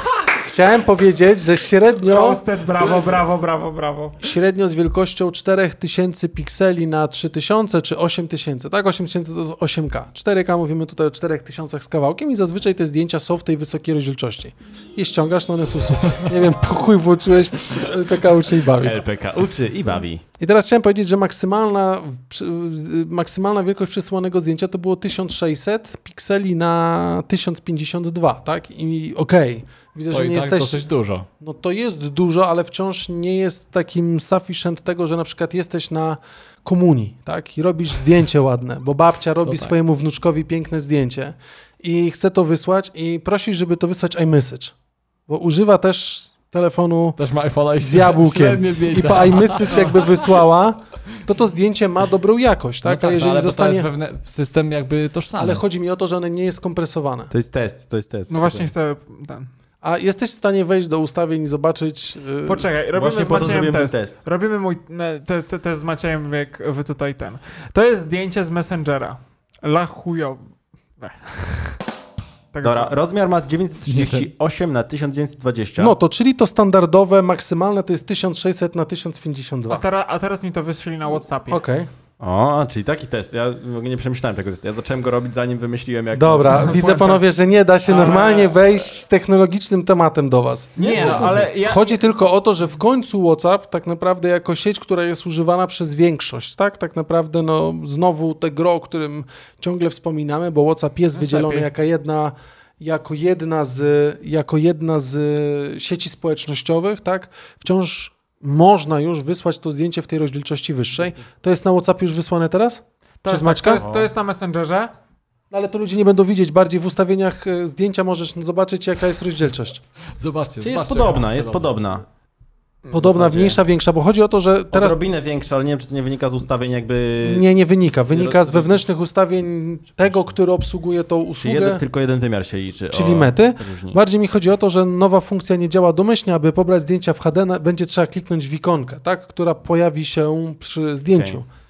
Chciałem powiedzieć, że średnio, Roasted, brawo, brawo, brawo, brawo. średnio z wielkością 4000 pikseli na 3000 czy 8000, tak? 8000 to jest 8K. 4K mówimy tutaj o 4000 z kawałkiem i zazwyczaj te zdjęcia są w tej wysokiej rozdzielczości. I ściągasz, no one są super. Nie wiem, po chuj włączyłeś LPK uczy i bawi. LPK uczy i bawi. I teraz chciałem powiedzieć, że maksymalna, przy- y, maksymalna wielkość przesyłanego zdjęcia to było 1600 pikseli na 1052, tak? I okej, widzę, To że i nie tak jesteś... dosyć dużo. No to jest dużo, ale wciąż nie jest takim sufficient tego, że na przykład jesteś na komunii, tak? I robisz zdjęcie ładne, bo babcia robi tak. swojemu wnuczkowi piękne zdjęcie i chce to wysłać i prosi, żeby to wysłać iMessage, bo używa też telefonu Też ma iPhone'a i z jabłkiem średnie zdjęcia. No i po iMessage jakby wysłała, to to zdjęcie ma dobrą jakość, No tak? A jeżeli ale bo To zostanie... jest pewne system jakby tożsamy. Ale chodzi mi o to, że one nie jest kompresowane. To jest test, to jest test. No właśnie chcę ten. A jesteś w stanie wejść do ustawień i zobaczyć... yy, Poczekaj, robimy Właśnie z po to Maciejem zrobiłem ten test. test. Robimy mój ne, te, te, te z Maciejem, jak wy tutaj ten. To jest zdjęcie z Messengera. La chujowe. Tak Dobra, zwane. rozmiar ma 938 na 1920. No to czyli to standardowe, maksymalne to jest 1600 na A, 1052. tera, a tak. teraz mi to wyszli na Whatsappie. Okej. O, czyli taki test. Ja w ogóle nie przemyślałem tego testu. Ja zacząłem go robić zanim wymyśliłem jak... Dobra, widzę panowie, że nie da się Ale- normalnie wejść z technologicznym tematem do was. Nie, no, ale ja... Chodzi tylko o to, że w końcu WhatsApp tak naprawdę jako sieć, która jest używana przez większość, tak? Tak naprawdę no znowu te gro, o którym ciągle wspominamy, bo WhatsApp jest Jest wydzielony lepiej. jako jedna, jako jedna z, jako jedna z sieci społecznościowych, tak? Wciąż można już wysłać to zdjęcie w tej rozdzielczości wyższej. To jest na WhatsApp już wysłane teraz? to, Przez jest, Maćka? Tak, to, jest, to jest na Messengerze. No ale to ludzie nie będą widzieć, bardziej w ustawieniach e, zdjęcia możesz zobaczyć, jaka jest rozdzielczość. Zobaczcie, Czyli jest zobaczcie, podobna, jak jest celowo. podobna. No, Podobna, zasadzie- mniejsza, większa, bo chodzi o to, że Teraz... teraz Odrobinę większa, ale nie wiem, czy to nie wynika z ustawień jakby... nie, nie wynika. Wynika z rozumiem. wewnętrznych ustawień tego, który obsługuje tą Czy jeden, usługę, tylko jeden wymiar się liczy. czyli o, mety. Różni. Bardziej mi chodzi o to, że nowa funkcja nie działa domyślnie, aby pobrać zdjęcia w HD, na- będzie trzeba kliknąć w ikonkę, tak, która pojawi się przy zdjęciu. Okej.